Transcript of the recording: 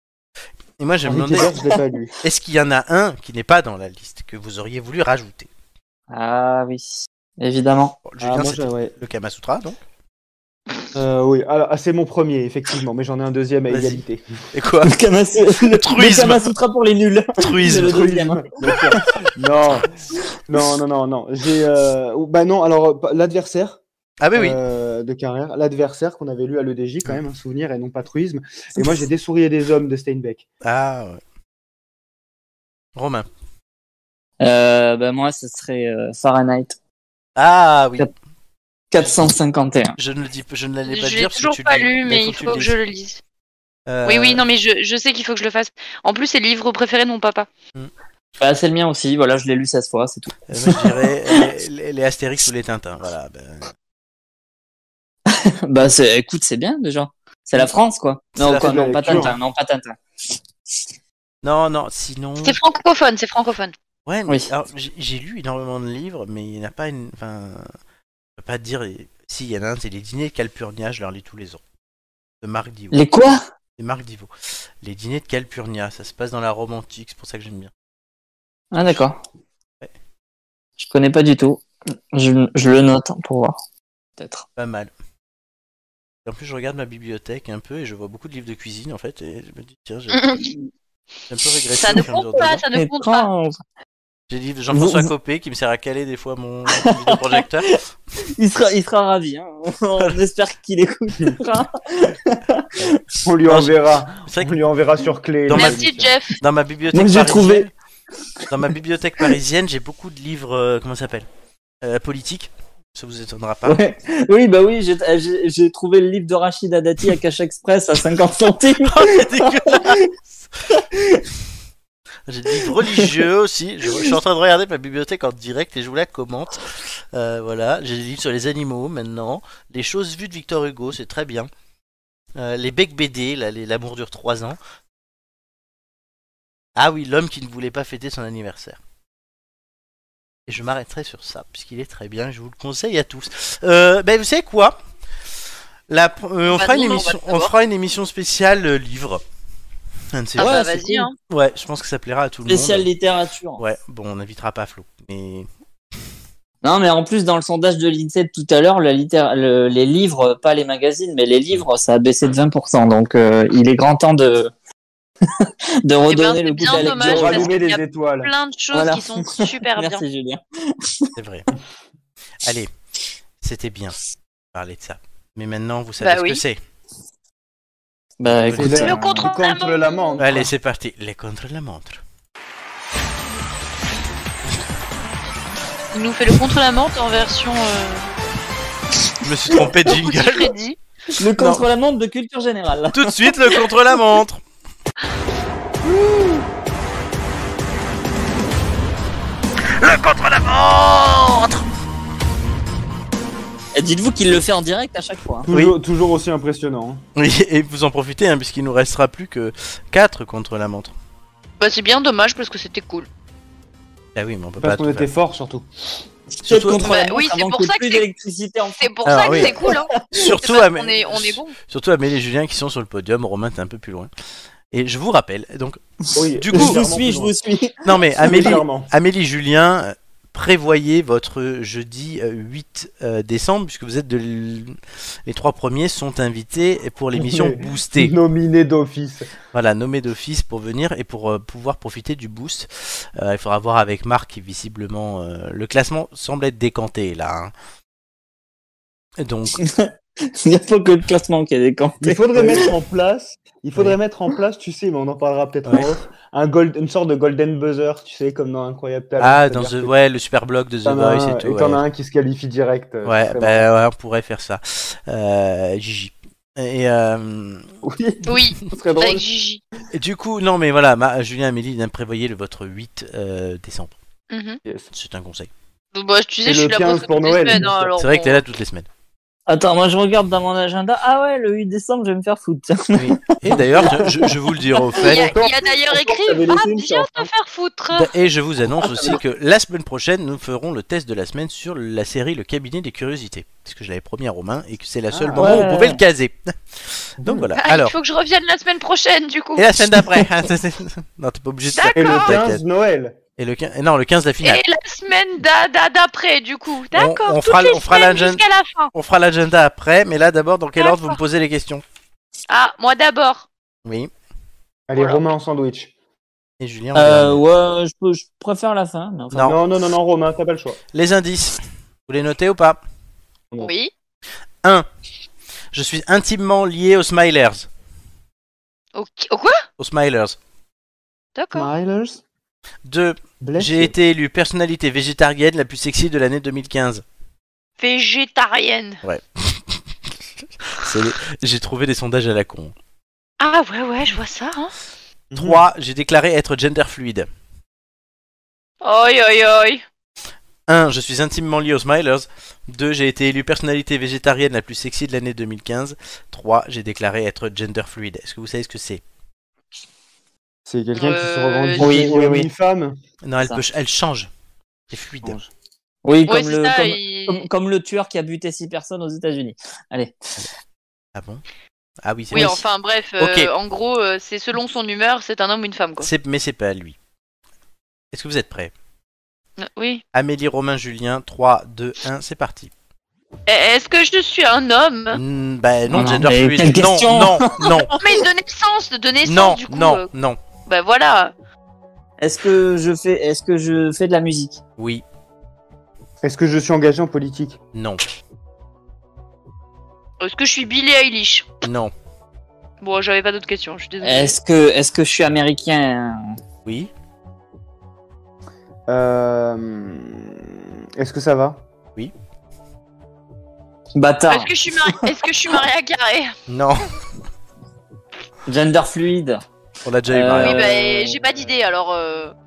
Et moi, je me Henri demandais, Kébert, je l'ai pas lu. est-ce qu'il y en a un qui n'est pas dans la liste que vous auriez voulu rajouter Ah oui, évidemment. Bon, Julien, Ah, moi, c'était j'ai- ouais. le Kamasutra, non Euh, oui, alors ah, c'est mon premier, effectivement, mais j'en ai un deuxième à Vas-y. égalité. Et quoi Le Kamas- le Truisme. le Kamasutra pour les nuls. Truisme. C'est le deuxième. Bien sûr. non, non, non, non, non. J'ai, euh, ou- bah non, alors pas- l'adversaire Ah, bah oui. euh, de carrière, l'adversaire qu'on avait lu à l'EDJ quand même, un souvenir et non pas truisme. Et moi, j'ai des souris et des hommes de Steinbeck. Ah, ouais. Romain. Euh, bah moi, ce serait euh, Fahrenheit Ah, oui. 451. Je ne, le dis, je ne l'allais pas Je l'ai dire. parce que toujours tu pas le- lu, bah, mais il tu faut le que lises. je le lise. Euh, Oui, oui, non, mais je, je sais qu'il faut que je le fasse. En plus, c'est le livre préféré de mon papa. Bah, c'est le mien aussi. Voilà, je l'ai lu 16 fois, c'est tout. Euh, moi, je dirais les, les- les Astérix ou les Tintins. Voilà. ben, bah, c'est, écoute, c'est bien déjà. C'est la France, quoi. C'est Non, la quoi, fin de la non, pas lecture. Tintin, non, pas Tintin. Non, non, sinon. C'est francophone, c'est francophone. Ouais, mais Oui. alors, j'ai j'ai lu énormément de livres, mais il n'y en a pas une. Enfin, je peux pas te dire. Si, il y en a un, c'est Les Dîners de Calpurnia, je leur lis tous les ans. De Marc Divaux. Les quoi De Marc Divaux. Les Dîners de Calpurnia, ça se passe dans la romantique, c'est pour ça que j'aime bien. Ah, d'accord. Ouais. Je connais pas du tout. Je, je le note pour voir. Peut-être. Pas mal. Et en plus, je regarde ma bibliothèque un peu et je vois beaucoup de livres de cuisine en fait, et je me dis, tiens, j'ai j'ai un peu régressé. Mm. ça au ne fur et à mesure compte des ans. pas, ça ne compte pas. Étrange. J'ai le livre de Jean-François Vous- vous- Copé qui me sert à caler des fois mon vidéoprojecteur. Il sera, il sera ravi. Hein. On espère qu'il écoutera. On lui Non, enverra, C'est vrai on lui enverra sur clé. Dans ma- Merci, Jeff. que dans ma bibliothèque Moi, j'ai parisienne, trouvé. dans ma bibliothèque parisienne, j'ai beaucoup de livres, euh, comment ça s'appelle, Euh, politiques. Ça vous étonnera pas. Ouais. Oui, bah oui, j'ai- j'ai j'ai trouvé le livre de Rachid Adati à Cash Express à 50 centimes. J'ai des livres religieux aussi. Je, je suis en train de regarder ma bibliothèque en direct et je vous la commente. Euh, voilà, j'ai des livres sur les animaux maintenant. Les choses vues de Victor Hugo, c'est très bien. Euh, les becs BD, là, les- l'amour dure 3 ans. Ah oui, l'homme qui ne voulait pas fêter son anniversaire. Et je m'arrêterai sur ça, puisqu'il est très bien, et je vous le conseille à tous. Euh, ben, vous savez quoi La pr- euh, on, Bah, fera nous, une on va émission, le on savoir. fera une émission spéciale euh, livre. Un de ces Ah jours. bah c'est vas-y, cool. hein. Ouais, je pense que ça plaira à tout le monde. Spécial littérature. Ouais, bon, on n'invitera pas Flo. Mais Non, mais en plus, dans le sondage de l'INSEE de tout à l'heure, la littéra- le- les livres, pas les magazines, mais les livres, ça a baissé de 20%. Donc, euh, il est grand temps de, de redonner Eh ben, c'est le goût de la bien lecture. dommage, On va parce allumer qu'il y les a étoiles. Plein de choses Voilà. qui sont super bien. Merci, Julien. c'est vrai. Allez, c'était bien de parler de ça. Mais maintenant, vous savez Bah ce que oui. c'est. Bah, écoute, écoute, Le euh, contre- Contre la montre. Allez, c'est parti. Les contre la montre. Il nous fait le contre-la-montre en version euh, Je me suis trompé de petit jingle. Freddy. le contre-la-montre de culture générale. Tout de suite, le contre la montre. Le contre-la-montre Et Dites-vous qu'il le fait en direct à chaque fois. hein. Toujours, toujours aussi impressionnant. hein. Oui, et vous en profitez, hein, puisqu'il nous restera plus que 4 contre la montre. Bah, c'est bien dommage parce que c'était cool. Ah oui, mais on peut pas. Parce qu'on tout faire. était fort surtout. Surtout- Peut-être contre-la-montre Bah oui, c'est avant pour qu'il y ait ça que plus c'est- d'électricité en C'est pour Alors, ça que oui. c'est cool, hein. C'est Surtout, parce Amé- qu'on est, on est bon. Surtout Amélie et Julien qui sont sur le podium. Romain, t'es un peu plus loin. Et je vous rappelle, donc. Oui, Du Je coup- vous suis, je vous suis. Non, mais Amélie, Légèrement. Amélie Julien, euh, prévoyez votre jeudi euh, 8 euh, décembre, puisque vous êtes de l- les trois premiers sont invités pour l'émission Oui. Boostée. Nominé d'office. Voilà, nommés d'office pour venir et pour euh, pouvoir profiter du boost. Euh, il faudra voir avec Marc qui visiblement euh, le classement semble être décanté là. hein. Donc Il n'y a pas que le classement qui est décanté. Il faudrait mettre en place, il faudrait mettre en place, tu sais, mais on en parlera peut-être en off, un gold, une sorte de golden buzzer, tu sais, comme dans Incroyable Talent. ah C'est-à-dire dans the que ouais le super blog de The t'en as Voice un- et tout. et t'en ouais. as un qui se qualifie direct. euh, Ouais, c'est marrant. bah, ouais, on pourrait faire ça. Euh, Gigi. Et euh, Oui, Oui, ce serait drôle. avec Gigi. Et Du coup, non, mais voilà, ma- Julien Amélie, prévoyez le votre 8 euh, décembre. Mhm. Yes. C'est un conseil. Donc, Bah, tu sais, Et je le suis là 15 pour, pour toutes les Noël, semaines, hein, bien sûr. alors C'est vrai que bon. t'es là toutes les semaines. Attends, moi je regarde dans mon agenda. Ah ouais, le 8 décembre, je vais me faire foutre. tiens. Et d'ailleurs, je, je- je vous le dirai au Il y a, fait. il y a d'ailleurs écrit t'avais laissé Ah, une viens chance, te faire foutre Et je vous annonce aussi que la semaine prochaine, nous ferons le test de la semaine sur la série Le cabinet des curiosités. Parce que je l'avais promis à Romain et que c'est la seule Ah, moment où ouais. vous pouvez le caser. Donc voilà. Ah, bah, Alors, Il faut que je revienne la semaine prochaine, du coup. et la semaine d'après. non, t'es pas obligé de faire. Et le D'accord. 15 Noël. Et le 15... Non, le 15 la finale. Et la semaine d'a- d'a- d'après, du coup. D'accord. on toutes fera- les on fera la semaines jeune- jusqu'à la fin. On fera l'agenda après, mais là d'abord, dans quel ordre vous me D'accord. posez les questions Ah, moi d'abord. Oui. Allez, Voilà. Romain en sandwich. Et Julien. en Euh, dernier. ouais, je, peux- je préfère la fin. mais enfin. Non. Non, non, non, non, Romain, t'as pas le choix. Les indices. Vous les notez ou pas Bon. Oui. Je suis intimement lié aux Smilers. Au, au oh, quoi Aux Smilers. D'accord. Ah. 2. J'ai été élu personnalité végétarienne la plus sexy de l'année 2015. Végétarienne. C'est- J'ai trouvé des sondages à la con. Ah ouais, ouais, je vois ça. Hein. 3. Mhm. J'ai déclaré être gender fluide. Oi, oi, oi. 1. Je suis intimement lié aux Smilers. 2. J'ai été élu personnalité végétarienne la plus sexy de l'année 2015. 3. J'ai déclaré être gender fluide. Est-ce que vous savez ce que c'est C'est quelqu'un qui se Euh, revendique Oui, oui, homme oui. et femme. Non, elle, Ça. peut ch- elle change. C'est fluide. Oui, Ouais, comme, c'est le, ça. comme, il- comme- comme le tueur qui a buté six personnes aux États-Unis. Allez. Ah bon Ah oui, c'est Oui, vrai. enfin bref, euh, Ok. en gros, euh, c'est selon son humeur, c'est un homme ou une femme, quoi. C'est- Mais c'est pas lui. Est-ce que vous êtes prêts Euh, Oui. Amélie, Romain, Julien, 3, 2, 1, c'est parti. Eh, Est-ce que je suis un homme Mm, bah non, Non, gender mais fluid. quelle Non, question non, non, Oh, mais de naissance, de naissance, non, du coup. non, euh, non. bah voilà. Est-ce que je fais, est-ce que je fais de la musique Oui, Est-ce que je suis engagé en politique non, Est-ce que je suis Billie Eilish non. Bon, j'avais pas d'autres questions, je suis désolée. Eh, Est-ce que, est-ce que je suis américain Oui, Euh, Est-ce que ça va Bâtard. Est-ce que je suis mariée Est-ce que je suis mariée à Carré Non. Gender fluide. On l'a déjà eu, Euh, Maria. Oui, bah j'ai pas d'idée alors. euh,